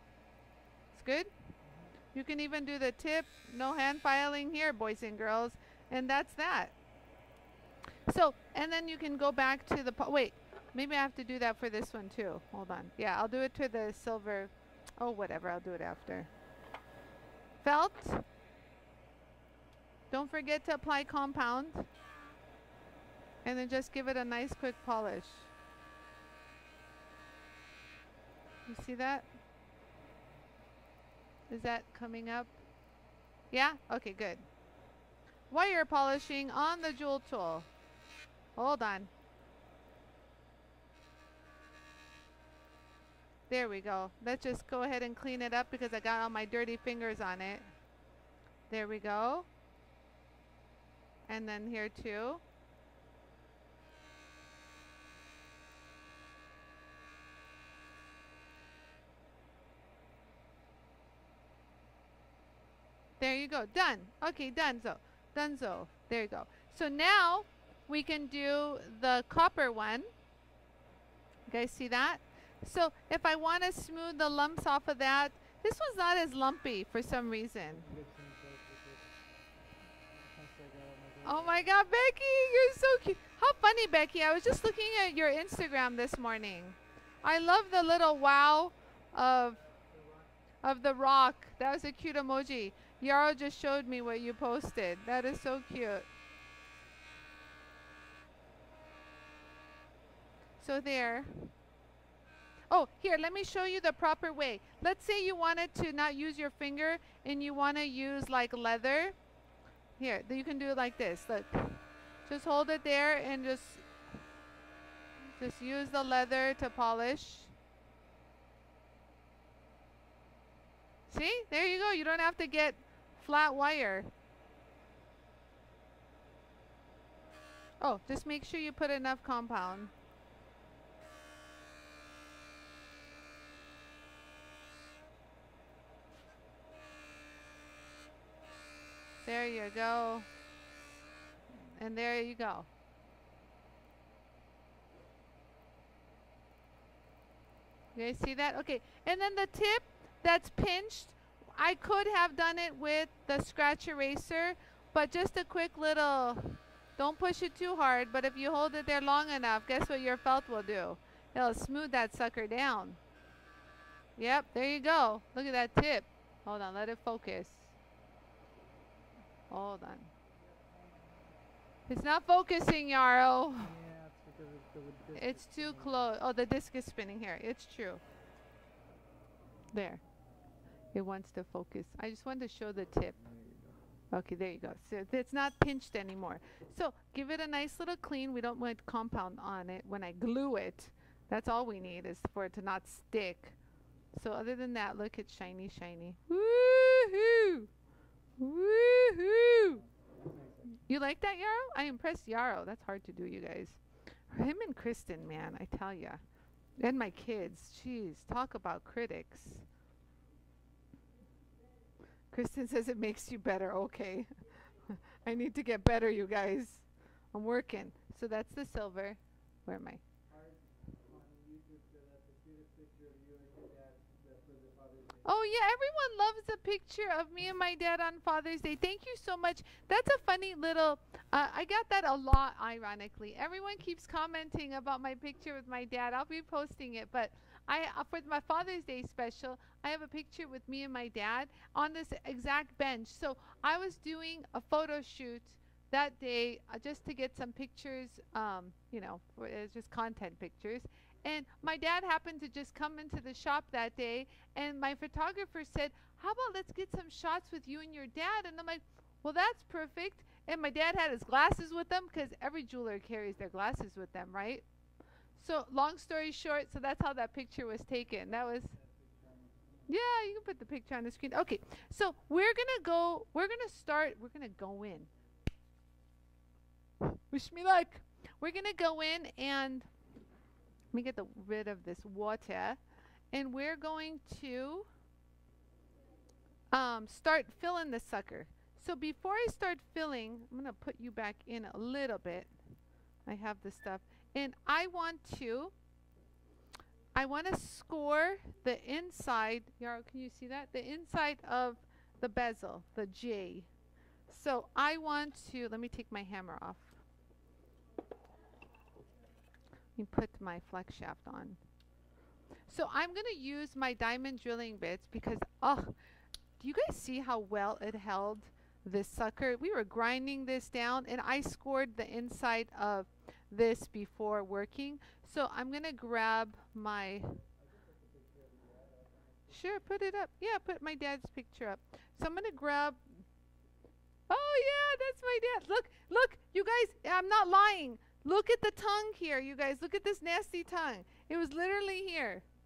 It's good? You can even do the tip. No hand filing here, boys and girls. And that's that. So, and then you can go back to the... Wait, maybe I have to do that for this one too. Hold on. Yeah, I'll do it to the silver... Oh, whatever. I'll do it after felt. Don't forget to apply compound. And then just give it a nice quick polish. You see that? Is that coming up? Yeah? Okay, good. Wire polishing on the JoolTool. Hold on. There we go. Let's just go ahead and clean it up because I got all my dirty fingers on it. There we go. And then here too. There you go. Done. Okay, done. So, done. So, there you go. So now we can do the copper one. You guys see that? So if I want to smooth the lumps off of that, this one's not as lumpy for some reason. Oh my god, Becky, you're so cute. How funny, Becky. I was just looking at your Instagram this morning. I love the little wow of of the rock. That was a cute emoji. Yarrow just showed me what you posted. That is so cute. So there. Oh, here, let me show you the proper way. Let's say you wanted to not use your finger and you want to use like leather. Here, you can do it like this. Look. Just hold it there and just just use the leather to polish. See? There you go. You don't have to get flat wire. Oh, just make sure you put enough compound. There you go. And there you go. You guys see that? Okay. And then the tip that's pinched, I could have done it with the scratch eraser, but just a quick little, don't push it too hard, but if you hold it there long enough, guess what your felt will do? It'll smooth that sucker down. Yep, there you go. Look at that tip. Hold on, let it focus. Hold on. It's not focusing, Yarrow. Yeah, it's, it's too close. Oh, the disc is spinning here. It's true. There. It wants to focus. I just wanted to show the tip. Okay, there you go. So it's not pinched anymore. So give it a nice little clean. We don't want compound on it when I glue it. That's all we need is for it to not stick. So other than that, look, it's shiny, shiny. Woohoo! Woohoo! You like that, Yarrow? I impressed Yarrow. That's hard to do, you guys. Him and Kristen, man, I tell ya. And my kids. Jeez, talk about critics. Kristen says it makes you better. Okay. I need to get better, you guys. I'm working. So that's the silver. Where am I? Oh yeah, everyone loves a picture of me and my dad on Father's Day. Thank you so much. That's a funny little. Uh, I got that a lot, ironically. Everyone keeps commenting about my picture with my dad. I'll be posting it, but I uh, for my Father's Day special, I have a picture with me and my dad on this exact bench. So I was doing a photo shoot that day uh, just to get some pictures. Um, you know, it's just content pictures. And my dad happened to just come into the shop that day, and my photographer said, How about let's get some shots with you and your dad? And I'm like, Well, that's perfect. And my dad had his glasses with him because every jeweler carries their glasses with them, right? So, long story short, so that's how that picture was taken. That was. Yeah, you can put the picture on the screen. Okay, so we're gonna go. We're gonna start. We're gonna go in. Wish me luck. We're gonna go in and let me get the, rid of this water. And we're going to um, start filling the sucker. So before I start filling, I'm to put you back in a little bit. I have the stuff. And I want to, I want to score the inside. Yarrow, can you see that? The inside of the bezel, the J. So I want to, let me take my hammer off. let me put my flex shaft on. So I'm going to use my diamond drilling bits because, oh, do you guys see how well it held this sucker? We were grinding this down and I scored the inside of this before working. So I'm going to grab my... Sure, put it up. Yeah, put my dad's picture up. So I'm going to grab... Oh, yeah, that's my dad. Look, look, you guys, I'm not lying. Look at the tongue here, you guys. Look at this nasty tongue. It was literally here.